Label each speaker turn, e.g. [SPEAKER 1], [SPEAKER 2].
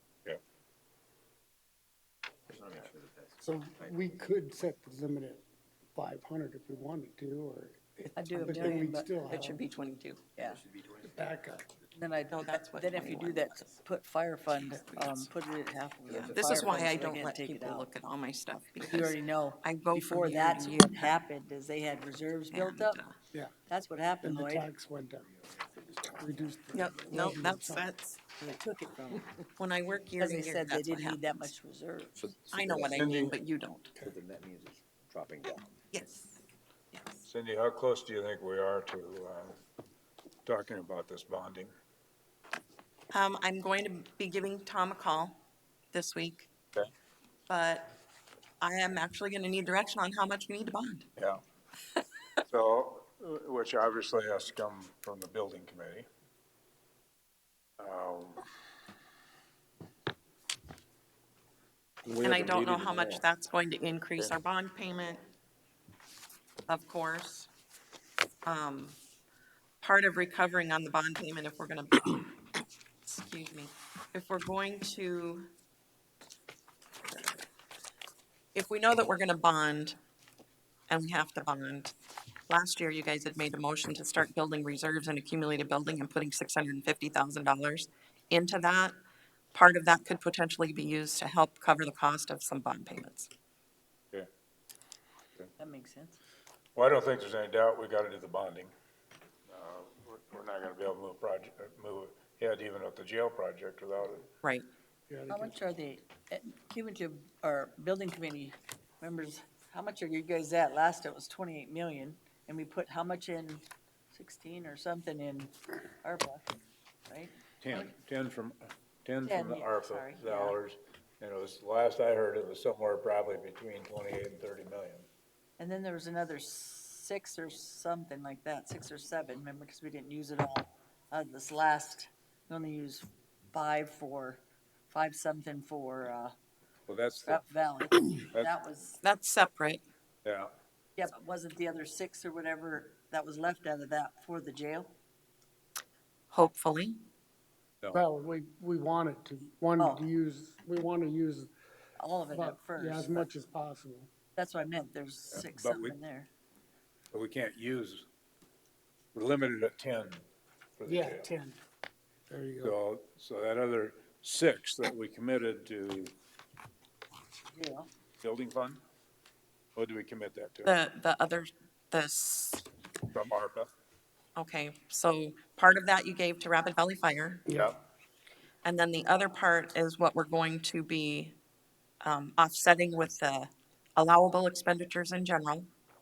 [SPEAKER 1] So we could set the limit at five hundred if we wanted to, or
[SPEAKER 2] I do a
[SPEAKER 1] But then
[SPEAKER 2] million,
[SPEAKER 1] we'd
[SPEAKER 2] but,
[SPEAKER 1] still
[SPEAKER 3] It
[SPEAKER 1] have
[SPEAKER 3] should be twenty-two.
[SPEAKER 2] yeah,
[SPEAKER 1] backup.
[SPEAKER 2] then I,
[SPEAKER 3] No, that's what
[SPEAKER 2] then if you do
[SPEAKER 3] 21
[SPEAKER 2] that,
[SPEAKER 3] was.
[SPEAKER 2] put fire fund, um,
[SPEAKER 3] Yes.
[SPEAKER 2] put it at half. of the
[SPEAKER 3] This is
[SPEAKER 2] fire
[SPEAKER 3] why
[SPEAKER 2] fund
[SPEAKER 3] I
[SPEAKER 2] so they
[SPEAKER 3] don't
[SPEAKER 2] can't
[SPEAKER 3] let
[SPEAKER 2] take it
[SPEAKER 3] people
[SPEAKER 2] out.
[SPEAKER 3] look at all my stuff because
[SPEAKER 2] You already know,
[SPEAKER 3] I go from
[SPEAKER 2] before
[SPEAKER 3] year to
[SPEAKER 2] that's
[SPEAKER 3] year.
[SPEAKER 2] what happened, is they had reserves built
[SPEAKER 3] and,
[SPEAKER 2] up,
[SPEAKER 3] uh,
[SPEAKER 1] Yeah,
[SPEAKER 2] that's what
[SPEAKER 1] and
[SPEAKER 2] happened,
[SPEAKER 1] the
[SPEAKER 2] Lloyd,
[SPEAKER 1] tax went down. Reduced. the
[SPEAKER 3] No, no,
[SPEAKER 1] revenue
[SPEAKER 3] that's,
[SPEAKER 1] tax.
[SPEAKER 3] that's,
[SPEAKER 2] they took it from, them,
[SPEAKER 3] when I work year
[SPEAKER 2] because
[SPEAKER 3] to
[SPEAKER 2] they
[SPEAKER 3] year,
[SPEAKER 2] said they
[SPEAKER 3] that's what
[SPEAKER 2] didn't need that
[SPEAKER 3] happens.
[SPEAKER 2] much reserve.
[SPEAKER 4] So- so
[SPEAKER 3] I know
[SPEAKER 4] then-
[SPEAKER 3] what I mean, but you don't.
[SPEAKER 4] So then that means it's dropping down.
[SPEAKER 3] Yes, yes.
[SPEAKER 5] Cindy, how close do you think we are to, uh, talking about this bonding?
[SPEAKER 3] Um, I'm going to be giving Tom a call this week,
[SPEAKER 5] Okay.
[SPEAKER 3] but I am actually gonna need direction on how much we need to bond.
[SPEAKER 5] Yeah. So, wh- which obviously has to come from the building committee. Um,
[SPEAKER 3] And I don't know how much that's going to increase our bond payment, of course. Um, Part of recovering on the bond payment, if we're gonna, excuse me, if we're going to, if we know that we're gonna bond, and we have to bond, last year you guys had made a motion to start building reserves and accumulated building and putting six hundred and fifty thousand dollars into that part of that could potentially be used to help cover the cost of some bond payments.
[SPEAKER 5] okay.
[SPEAKER 2] That makes sense.
[SPEAKER 5] Well, I don't think there's any doubt we gotta do the bonding. Uh, we're- We're not gonna be able to move project, move ahead even with the jail project without it.
[SPEAKER 3] Right.
[SPEAKER 1] Yeah, they
[SPEAKER 2] How
[SPEAKER 1] could-
[SPEAKER 2] much are the, uh, cumulative, or building committee members, how much are you guys at? Last it was twenty-eight million, and we put how much in, sixteen or something in ARPA, right?
[SPEAKER 5] Ten, ten from, ten
[SPEAKER 2] Ten,
[SPEAKER 5] from the
[SPEAKER 2] yeah, sorry,
[SPEAKER 5] ARPA
[SPEAKER 2] yeah.
[SPEAKER 5] dollars, and it was, last I heard, it was somewhere probably between twenty-eight and thirty million.
[SPEAKER 2] And then there was another six or something like that, six or seven, remember, because we didn't use it all. Uh, this last, we only used five for, five something for, uh,
[SPEAKER 5] Well, that's, the-
[SPEAKER 2] Rep Valley. That was,
[SPEAKER 3] That's separate.
[SPEAKER 5] yeah,
[SPEAKER 2] yeah, but wasn't the other six or whatever that was left out of that for the jail?
[SPEAKER 3] Hopefully.
[SPEAKER 1] Well, we, we wanted to, wanted
[SPEAKER 2] Oh.
[SPEAKER 1] to use, we want to use
[SPEAKER 2] All of it at
[SPEAKER 1] about, yeah,
[SPEAKER 2] first,
[SPEAKER 1] as
[SPEAKER 2] but
[SPEAKER 1] much as possible.
[SPEAKER 2] that's what I meant, there's six
[SPEAKER 5] but we-
[SPEAKER 2] something there.
[SPEAKER 5] but we can't use, we're limited at ten for the
[SPEAKER 1] Yeah,
[SPEAKER 5] jail.
[SPEAKER 1] ten. There you go.
[SPEAKER 5] So, so that other six that we committed to
[SPEAKER 2] Yeah,
[SPEAKER 5] building fund, what do we commit that to?
[SPEAKER 3] The, the other, this,
[SPEAKER 5] From ARPA?
[SPEAKER 3] okay, so part of that you gave to Rapid Valley Fire.
[SPEAKER 5] Yeah.
[SPEAKER 3] And then the other part is what we're going to be um, offsetting with the allowable expenditures in general.